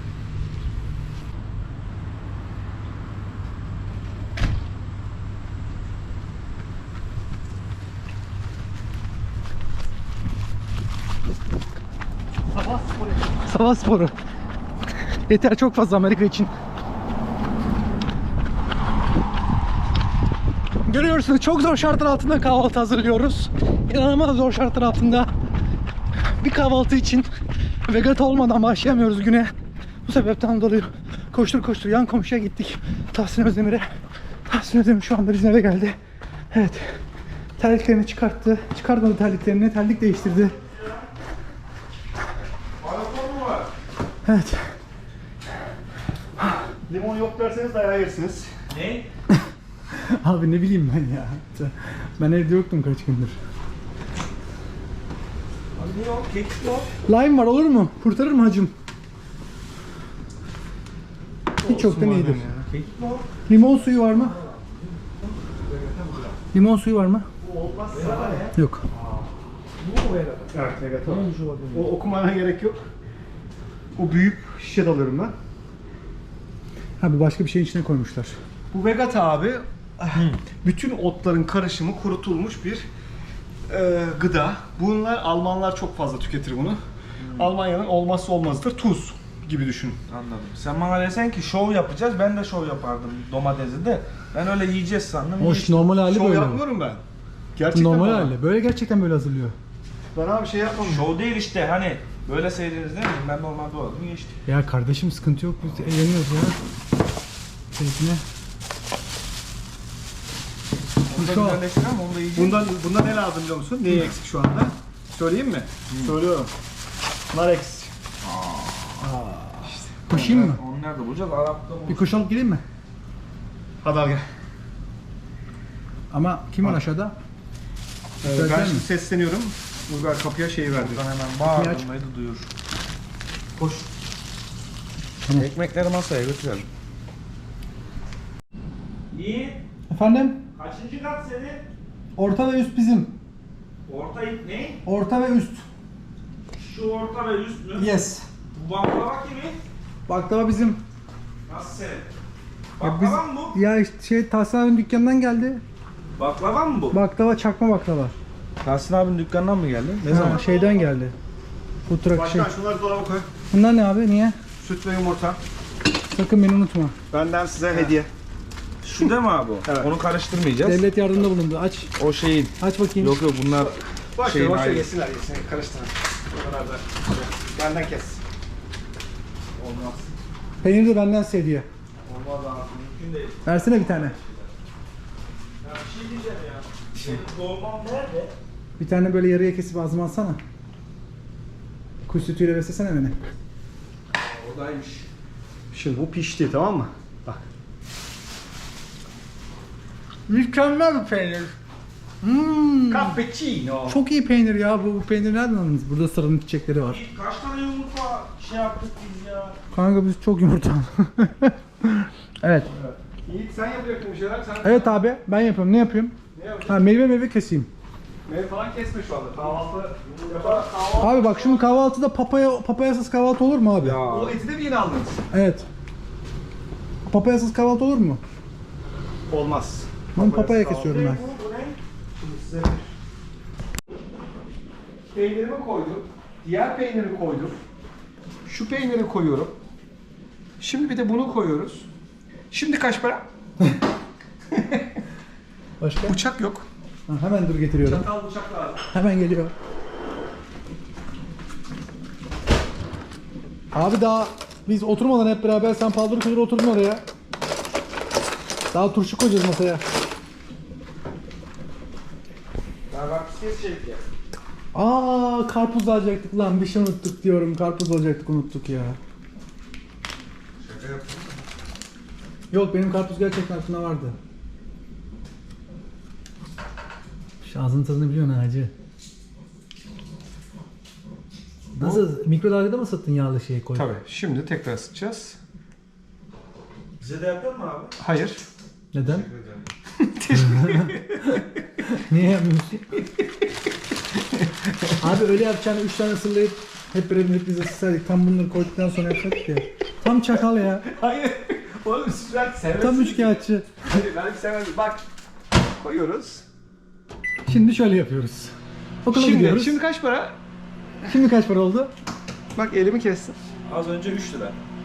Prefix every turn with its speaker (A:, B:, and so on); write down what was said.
A: Sabah sporu. Yeter çok fazla Amerika için. Görüyorsunuz çok zor şartlar altında kahvaltı hazırlıyoruz. İnanılmaz zor şartlar altında. Bir kahvaltı için vegata olmadan başlayamıyoruz güne. Bu sebepten dolayı koştur koştur yan komşuya gittik. Tahsin Özdemir'e. Tahsin Özdemir şu anda bizim eve geldi. Evet. Terliklerini çıkarttı. Çıkartmadı terliklerini. Terlik değiştirdi. Evet.
B: Limon yok derseniz dayağı yersiniz.
C: Ne?
A: Abi ne bileyim ben ya. Ben evde yoktum kaç gündür.
C: Abi yok, kekik yok.
A: Lime var olur mu? Kurtarır mı hacım? Hiç yoktan iyidir.
C: Kekik yok.
A: Limon suyu var mı? Limon suyu var mı? Yok.
B: Evet, negatif. O okumana gerek yok. O büyük şişe alıyorum ben.
A: Abi başka bir şeyin içine koymuşlar.
B: Bu Vegata abi bütün otların karışımı kurutulmuş bir e, gıda. Bunlar Almanlar çok fazla tüketir bunu. Almanya'nın olmazsa olmazıdır tuz gibi düşün.
C: Anladım. Sen bana desen ki şov yapacağız, ben de şov yapardım domatesi de. Ben öyle yiyeceğiz sandım.
A: Hoş
C: yiyeceğiz.
A: normal hali
B: Şov
A: böyle.
B: yapmıyorum ben. Gerçekten
A: Normal
B: bana.
A: hali. Böyle gerçekten böyle hazırlıyor.
B: Ben abi şey yapmam.
C: Şov değil işte hani böyle seyrediniz değil mi? Ben normal doğradım geçtim.
A: Ya kardeşim sıkıntı yok. Biz eğleniyoruz ya.
C: Da
A: Şu an-.
B: Bundan bundan ne lazım biliyor musun? Neyi eksik şu anda? Söyleyeyim mi? Söylüyorum. Nar eksik.
A: Koşayım mı?
C: Onu nerede bulacağız? Arap'ta
A: Bir
C: bulacağız.
A: koş alıp gireyim mi?
B: Hadi al gel.
A: Ama kim var aşağıda?
B: Ee,
A: Müsait
B: ben
A: mi?
B: şimdi sesleniyorum. Uygar kapıya şeyi verdi.
C: Buradan hemen bağırmayı da duyur.
B: Koş.
C: Ekmekleri masaya götürelim. Yiğit,
A: Efendim?
C: kaçıncı kat senin?
A: Orta ve üst bizim.
C: Orta ne?
A: Orta ve üst.
C: Şu orta ve üst mü?
A: Yes.
C: Bu baklava kimin?
A: Baklava bizim.
C: Nasıl senin? Baklava mı bu?
A: ya işte şey Tahsin abinin dükkanından geldi.
C: Baklava mı bu?
A: Baklava çakma baklava.
C: Tahsin abinin dükkanından mı geldi? Ne
A: Ha, şeyden geldi. Bu trak şey.
B: Başkan şunları dolaba koy.
A: Bunlar ne abi? Niye?
B: Süt ve yumurta.
A: Sakın beni unutma.
B: Benden size hediye.
C: Şu değil mi abi o?
B: Evet.
C: Onu karıştırmayacağız.
A: Devlet yardımında bulundu. Aç.
C: O şeyin.
A: Aç bakayım.
C: Yok yok bunlar
B: Boş ver,
C: Şeyin
B: boş ver
C: ayrı.
B: yesinler yesinler. Karıştırın. O kadar da. Benden kes.
C: olmaz.
A: Peynir de benden hediye.
C: Olmaz abi. Mümkün değil.
A: Versene bir tane.
C: Ya bir şey diyeceğim ya. Senin dolman nerede?
A: Bir tane böyle yarıya kesip ağzıma alsana. Kuş sütüyle beslesene beni.
C: Oradaymış.
B: Şimdi bu pişti tamam mı? Bak.
A: Mükemmel bir peynir. Hmm.
B: Cappuccino.
A: Çok iyi peynir ya. Bu, bu peynir nereden aldınız? Burada sarının çiçekleri var.
C: Kaç tane yumurta şey yaptık biz ya?
A: Kanka biz çok yumurta. evet.
B: Yiğit sen yapacaktın bir şeyler. Sen
A: Evet abi ben yapıyorum. Ne yapayım?
B: Ne yapacaksın?
A: Ha, meyve meyve keseyim.
B: Meyve falan kesme şu anda. Kahvaltı yapar. Kahvaltı.
A: Abi bak şimdi kahvaltıda papaya papayasız kahvaltı olur mu abi?
C: Ya.
B: O eti de mi yeni aldınız?
A: Evet. Papayasız kahvaltı olur mu?
B: Olmaz.
A: Ben papaya kesiyorum ben.
B: Peynirimi koydum. Diğer peyniri koydum. Şu peyniri koyuyorum. Şimdi bir de bunu koyuyoruz. Şimdi kaç para?
A: Başka?
B: Bıçak yok.
A: Ha, hemen dur getiriyorum.
B: Çatal bıçak lazım.
A: Hemen geliyor. Abi daha biz oturmadan hep beraber sen paldır küldür oturdun oraya. Daha turşu koyacağız masaya. Aa karpuz alacaktık lan bir şey unuttuk diyorum. Karpuz alacaktık unuttuk ya.
C: Şaka yaptım.
A: Yok benim karpuz gerçekten aklımda vardı. Şu ağzının tadını biliyorsun ha hacı. Nasıl? Mikrodalgada mı ısıttın yağlı şeyi koy?
B: Tabii. Şimdi tekrar ısıtacağız.
C: Bize de yapıyor mu abi?
B: Hayır.
A: Neden? Niye yapmıyorsun? Abi öyle yapacağını 3 tane ısırlayıp hep beraber biz ısırsaydık. Tam bunları koyduktan sonra yapsak ya. Tam çakal ya.
B: Hayır. Oğlum sen sevmezsin.
A: Tam üçkağıtçı.
B: Hayır ben sevmezdim. Bak. Koyuyoruz.
A: Şimdi şöyle yapıyoruz. Okula
B: Şimdi,
A: gidiyoruz.
B: şimdi kaç para?
A: Şimdi kaç para oldu?
B: Bak elimi kestim.
C: Az önce 3 lira.